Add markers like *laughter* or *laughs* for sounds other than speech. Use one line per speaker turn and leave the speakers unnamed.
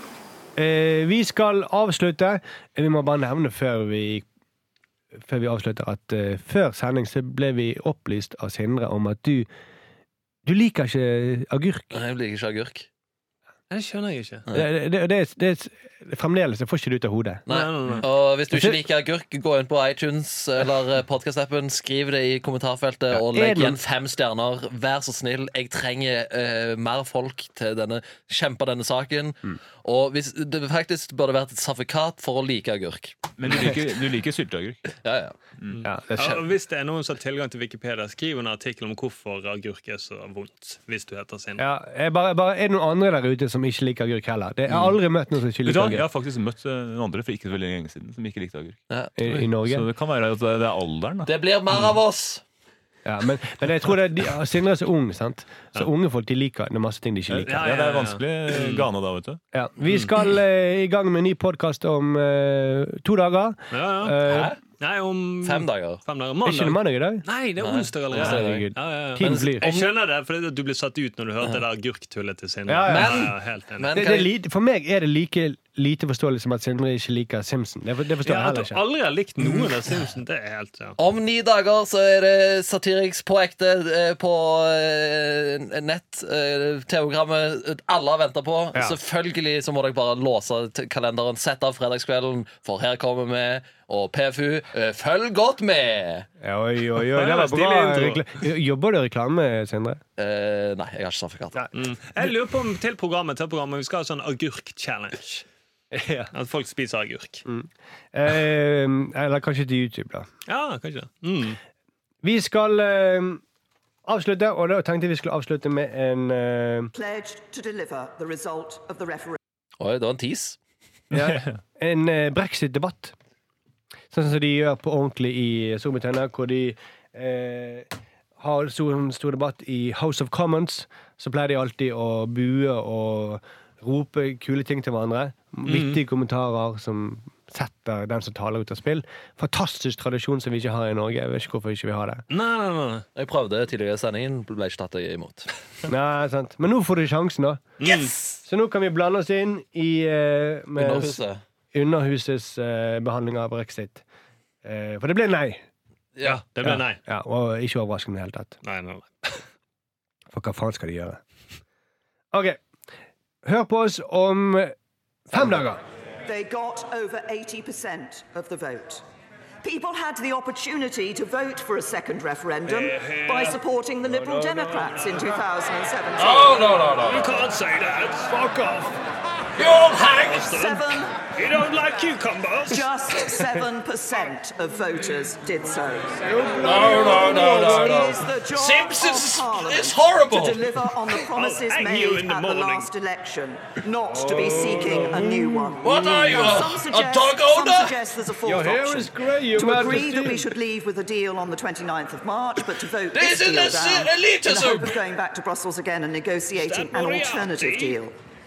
Eh, vi skal avslutte. Vi må bare nevne før vi, før vi avslutter at eh, før sending så ble vi opplyst av Sindre om at du Du liker ikke agurk.
Jeg liker ikke agurk.
Det skjønner jeg ikke.
Det, det, det, det, det Fremdeles. Jeg får ikke det ut av hodet.
Nei.
Nei, nei, nei.
Og hvis du ikke liker agurk, gå inn på iTunes eller podkast-appen. Skriv det i kommentarfeltet og
er det
legg
noen-
igjen fem stjerner. Vær så snill. Jeg trenger eh, mer folk til denne kjempe denne saken. Og hvis, det faktisk burde vært et sertifikat for å like agurk.
Men du liker, du liker sylteagurk?
Ja, ja.
Ja, det
Mm. Ja,
skjer.
og hvis det er noen som har tilgang til Wikipedia, skriv en artikkel om hvorfor agurk er så vondt. Hvis du heter Sindre.
Ja, jeg bare, bare, er det noen andre der ute som ikke liker agurk heller? Det, jeg
Mm.
har aldri møtt noen som ikke
Vet
liker
du hva? Jeg
agurk
har faktisk møtt eh, noen andre for ikke så veldig lenge siden som ikke likte agurk.
ja.
i, i Norge.
Så det kan være at det det er alderen. da
Det blir mer av oss!
Ja, men, men jeg tror det, er de, ja, Sindre er så ung, sant? Så unge folk de liker det er masse ting de ikke liker.
Ja, Mm.
Ja,
ja,
Det
ja,
er
ja.
vanskelig. Ghana da, vet du.
Ja, vi skal eh, i gang med en ny podkast om eh, to dager.
Ja, ja.
Eh,
Hæ?
Nei, om
Fem dager.
Fem dager.
er ikke det
Mandag.
mandag i dag?
Nei, det er
Nei. Onsdag
onsdag allerede.
er
det, Gud.
Ja, ja, ja.
Tiden flyr.
Jeg skjønner det, fordi du ble satt ut når du hørte det der agurktullet til Sindre.
Ja, ja.
helt enig.
Men
Det, det er
kan jeg,
lite, for meg er det like lite forståelig som at Sindre ikke liker Simpson. Det, for- det forstår
Ja,
jeg
at
heller
du
ikke.
aldri har likt noen av Simpsons, det er helt ja.
om ni dager så er det Satiriks på ekte eh, på eh, nett. eh, TV-programmet alle har venta på.
Ja.
Selvfølgelig så må dere bare låse t- kalenderen, sette av fredagskvelden, for her kommer vi. Og PFU, eh, følg godt med!
Oi, oi, oi,
Ja,
det var
stilig
bra.
intro.
rekla- Jobber du i reklame, Sindre?
Eh, nei, jeg har ikke sertifikat.
Jeg lurer på om til programmet, til programmet vi skal ha sånn agurk-challenge.
*laughs* Ja.
At folk spiser agurk.
Mm. Eh, eller kanskje til YouTube, da.
Ja, kanskje. Mm.
Vi skal eh, avslutte, og da tenkte jeg vi skulle avslutte med en eh,
pledged to deliver the result of the referendum.
Oi, det var en tis.
Ja. *laughs* En eh, brexit-debatt. Sånn som de gjør på ordentlig i Storbritannia, hvor de eh, har stor, en stor debatt i House of Commons. Så pleier de alltid å bue og rope kule ting til hverandre. Vittige kommentarer som setter den som taler, ut av spill. Fantastisk tradisjon som vi ikke har i Norge. Jeg vet ikke hvorfor ikke vi har det.
Nei, nei, nei.
Jeg prøvde tidligere i sendingen, ble ikke tatt imot.
Nei, sant. Men nå får du sjansen, da. Så nå kan vi blande oss inn i eh, med-
Underhuset.
Underhusets eh, behandling av brexit. Eh, for det ble nei.
Ja.
Det ble nei.
Ja, og ikke overraskende i det hele tatt.
Nei, nei, nei.
For hva faen skal de gjøre? OK. Hør på oss om fem dager.
They got over 80% of the vote. People had the opportunity to vote for a second referendum by supporting the Liberal Democrats in 2017.
You can't say that. Fuck off.
Seven,
You don't like cucumbers.
just 7% of voters did so. It is the job
Simpsons
of Parliament
is horrible.
to deliver on the promises
hang you
made
in the
at
morning.
the last election, not to be seeking a new one.
Oh. What are you,
Now,
a-
some
a
suggest,
dog
some
owner?
suggest there's a fourth
Your hair
option.
is grey, Your
to agree that we
Majesty.
should leave with a deal on the 29th of March, but to vote
This
this,
is
deal
a s-
down in
elitism.
the hope of going back to Brussels again and negotiating
that
an
Moriarty?
alternative deal.